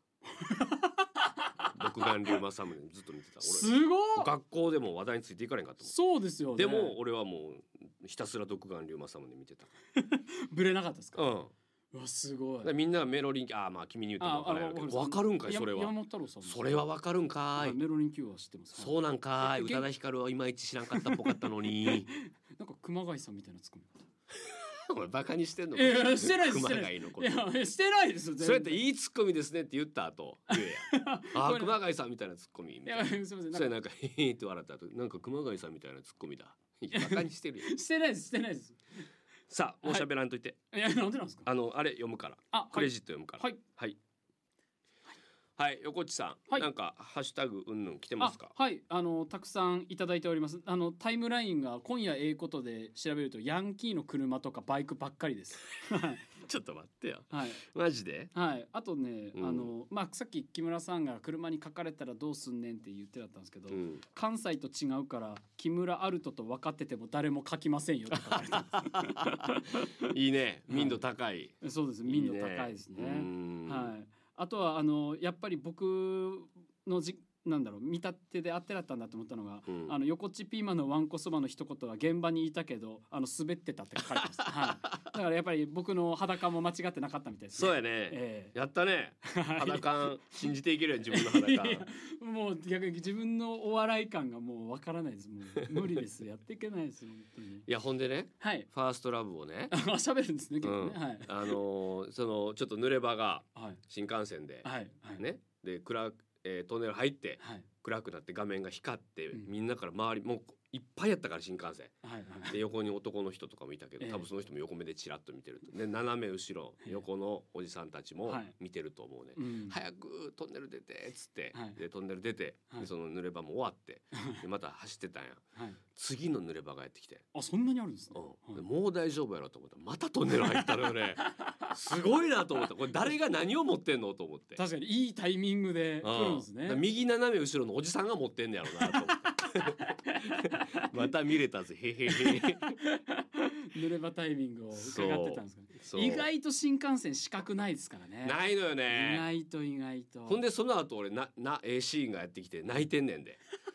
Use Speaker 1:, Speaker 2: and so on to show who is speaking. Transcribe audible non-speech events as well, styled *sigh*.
Speaker 1: 独眼竜政宗ずっと見てた
Speaker 2: す
Speaker 1: 俺
Speaker 2: ごい
Speaker 1: 学校でも話題についていかれんかったもん
Speaker 2: そうですよ、ね、
Speaker 1: でも俺はもうひたすら独眼竜政宗見てた。
Speaker 2: ブレなかったですか、
Speaker 1: うん。
Speaker 2: うわすごい
Speaker 1: だからみんながメロリンキああまあ君に言うても分からんやろうけど分かるんかい
Speaker 2: や
Speaker 1: それ
Speaker 2: 山
Speaker 1: は。
Speaker 2: 本太郎さんも
Speaker 1: それは分かるんか
Speaker 2: はいい。メロリン Q は知ってます
Speaker 1: そうなんかい。
Speaker 2: え
Speaker 1: 宇多
Speaker 2: *laughs*
Speaker 1: 田ヒカルはいまいち知らんかったっぽかったのに。
Speaker 2: なんか熊谷さんみたいなツッコミ
Speaker 1: お前バカにしてんの
Speaker 2: いやいやしてないです
Speaker 1: 熊
Speaker 2: してない
Speaker 1: 谷のこ
Speaker 2: いや
Speaker 1: と
Speaker 2: いやしてないですよ
Speaker 1: そうやって
Speaker 2: 全然
Speaker 1: いいツッコミですねって言った後言えや
Speaker 2: *laughs*
Speaker 1: あー熊谷さんみたいなツッコミみ
Speaker 2: い
Speaker 1: たい
Speaker 2: や
Speaker 1: ない
Speaker 2: やすいませんな
Speaker 1: そ
Speaker 2: ん
Speaker 1: れ
Speaker 2: か
Speaker 1: なんかへへって笑った後なんか *laughs* 熊谷さんみたいなツッコミだいやバカにして
Speaker 2: *laughs*
Speaker 1: るやん
Speaker 2: してないですしてないです
Speaker 1: さあもう喋らんといて、
Speaker 2: いやなんでなんですか
Speaker 1: あのあれ読むから
Speaker 2: あ
Speaker 1: クレジット読むから
Speaker 2: はい
Speaker 1: はいはい、横地さん、
Speaker 2: はい
Speaker 1: なんかハッシュタグうんぬん来てま
Speaker 2: あ
Speaker 1: すか
Speaker 2: はいあのたくさんいただいておりますあのタイムラインが今夜ええことで調べるとヤンキーの車とかバイクばっかりです *laughs* はい
Speaker 1: ちょっと待ってよ
Speaker 2: はい
Speaker 1: マジで
Speaker 2: はい、あとね、
Speaker 1: うん
Speaker 2: あのまあさっき木村さんが車に書かれたらどうすんねんって言ってだったんですけど、 *laughs*
Speaker 1: うん
Speaker 2: 関西と違うから木村アルトと分かってても誰も書きませんよって書かれた
Speaker 1: いいね民度高い、 *laughs*
Speaker 2: そうです民度高いですね
Speaker 1: は
Speaker 2: はい、あとはあのやっぱり僕のじなんだろう見立てであってだったんだと思ったのが、
Speaker 1: うん
Speaker 2: あの横地ピーマンのわんこそばの一言は現場にいたけどあの滑ってたって書かれてます、はい、だからやっぱり僕の裸も間違ってなかったみたいです、
Speaker 1: そうや
Speaker 2: ね、
Speaker 1: ね、
Speaker 2: ええ
Speaker 1: やったね
Speaker 2: はい
Speaker 1: 裸信じていけるやん自分の裸
Speaker 2: *laughs* いやもう逆に自分のお笑い感がもうわからないですもう無理ですやっていけないですよ本当に
Speaker 1: いやほんでね
Speaker 2: はい
Speaker 1: ファーストラブをね
Speaker 2: あ喋るんですね結構ね、
Speaker 1: うん
Speaker 2: はい
Speaker 1: あのーそのちょっと濡れ場が
Speaker 2: はい
Speaker 1: 新幹線で、
Speaker 2: はいはい
Speaker 1: ねで暗く、えートンネル入って
Speaker 2: はい
Speaker 1: 暗くなって画面が光って、
Speaker 2: うん
Speaker 1: みんなから周りもういっぱいやったから新幹線
Speaker 2: はいはい
Speaker 1: で横に男の人とかもいたけど
Speaker 2: ええ
Speaker 1: 多分その人も横目でチラッと見てるとで斜め後ろ
Speaker 2: ええ
Speaker 1: 横のおじさんたちも
Speaker 2: はい
Speaker 1: 見てると思うね、
Speaker 2: うん
Speaker 1: 早くトンネル出てっつって、
Speaker 2: はい
Speaker 1: でトンネル出て、
Speaker 2: はい
Speaker 1: でその濡れ場も終わってでまた走ってたんや
Speaker 2: はい
Speaker 1: 次の濡れ場がやってきて、
Speaker 2: あそんなにあるんですね、
Speaker 1: うん
Speaker 2: はい
Speaker 1: でもう大丈夫やろと思ったらまたトンネル入ったのよ
Speaker 2: *laughs*
Speaker 1: ねすごいなと思ったこれ誰が何を持ってんのと思って。
Speaker 2: 確かにいいタイミングで来るんです
Speaker 1: うんだ
Speaker 2: ね
Speaker 1: から。右斜め後ろのおじさんが持ってんねやろなと思って *laughs* また見れたぜへへ
Speaker 2: *laughs*
Speaker 1: へ
Speaker 2: 濡れ場タイミングを伺ってたんですかね。
Speaker 1: そう
Speaker 2: 意外と新幹線視覚ないですからね。
Speaker 1: ないのよね
Speaker 2: 意外と意外と。
Speaker 1: ほんでその後俺ななええシーンがやってきて泣いてんねんで